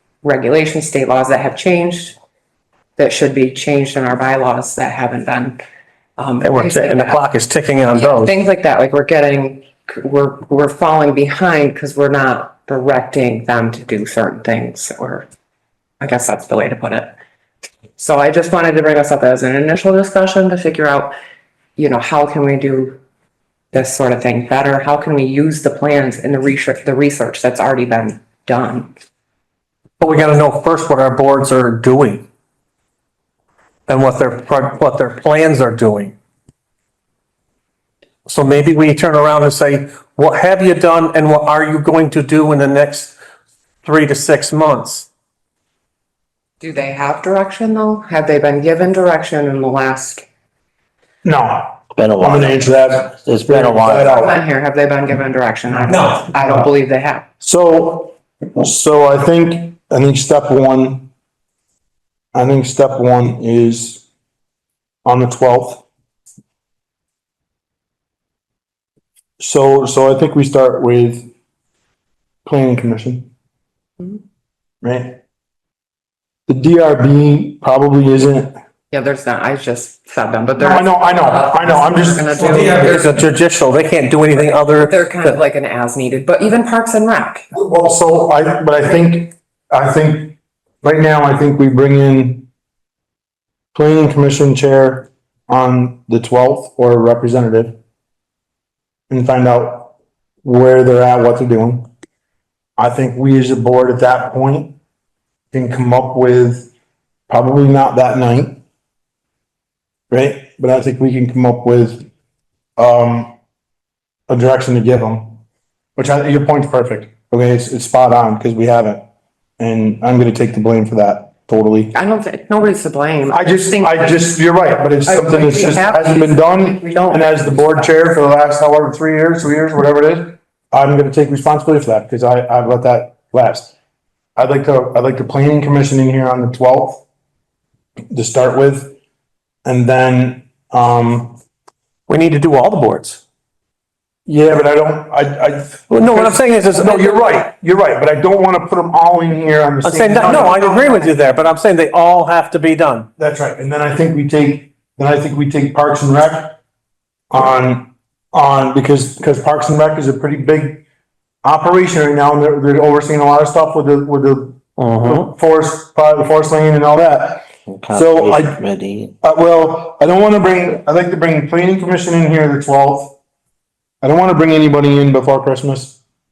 regulations, state laws that have changed, that should be changed in our bylaws that haven't been. Um, And we're, things like and the that. clock is ticking on Yeah, those. Things like that, like we're getting, we're, we're falling behind because we're not directing them to do certain things or I guess that's the way to put it. So I just wanted to bring us up as an initial discussion to figure out, you know, how can we do this sort of thing better? How can we use the plans and the research, the research that's already been done? But we gotta know first what our boards are doing. And what their, pro- what their plans are doing. So maybe we turn around and say, what have you done and what are you going to do in the next three to six months? Do they have direction though? Have they been given direction in the last, No. Been a I'm while. gonna answer that. It's been a Right while. out. on here, have they been given direction? I don't- No. I don't believe they have. So, so I think, I think step one, I think step one is on the twelfth. So, so I think we start with planning commission. Mm-hmm. Mhm. Right? The DRB probably isn't, Yeah, there's not, I just said them, but No, I they're, know, I know, I know, I'm just, Gonna do- Well, yeah, It's a judicial, they can't do anything other. they're kind of like an as needed, but even Parks and Rec. Well, so I, but I think, I think, right now, I think we bring in planning commission chair on the twelfth or a representative and find out where they're at, what they're doing. I think we as a board at that point can come up with, probably not that night. Right? But I think we can come up with, um, a direction to give them. Which I, your point's perfect. Okay, it's, it's spot on because we haven't. And I'm gonna take the blame for that totally. I don't think, nobody's to blame. I just, think I just, you're right, but it's I- something that's we just have- hasn't been done. We don't. And as the board chair for the last however, three years, two years, whatever it is, I'm gonna take responsibility for that because I, I've let that last. I'd like to, I'd like the planning commission in here on the twelfth to start with. And then, um, We need to do all the boards. yeah, but I don't, I, I, Well, no, what I'm saying is, is. no, you're right, you're right, but I don't wanna put them all in here on the I'm same. saying, that- no, I agree with you there, but I'm saying they all have to be done. That's right, and then I think we take, then I think we take Parks and Rec on, on, because, because Parks and Rec is a pretty big operation right now, and they're, they're overseeing a lot of stuff with the, with the Mm-hmm. forest, uh, the forest lane and all that. So I- Committee. Uh, well, I don't wanna bring, I'd like to bring the planning commission in here the twelfth. I don't wanna bring anybody in before Christmas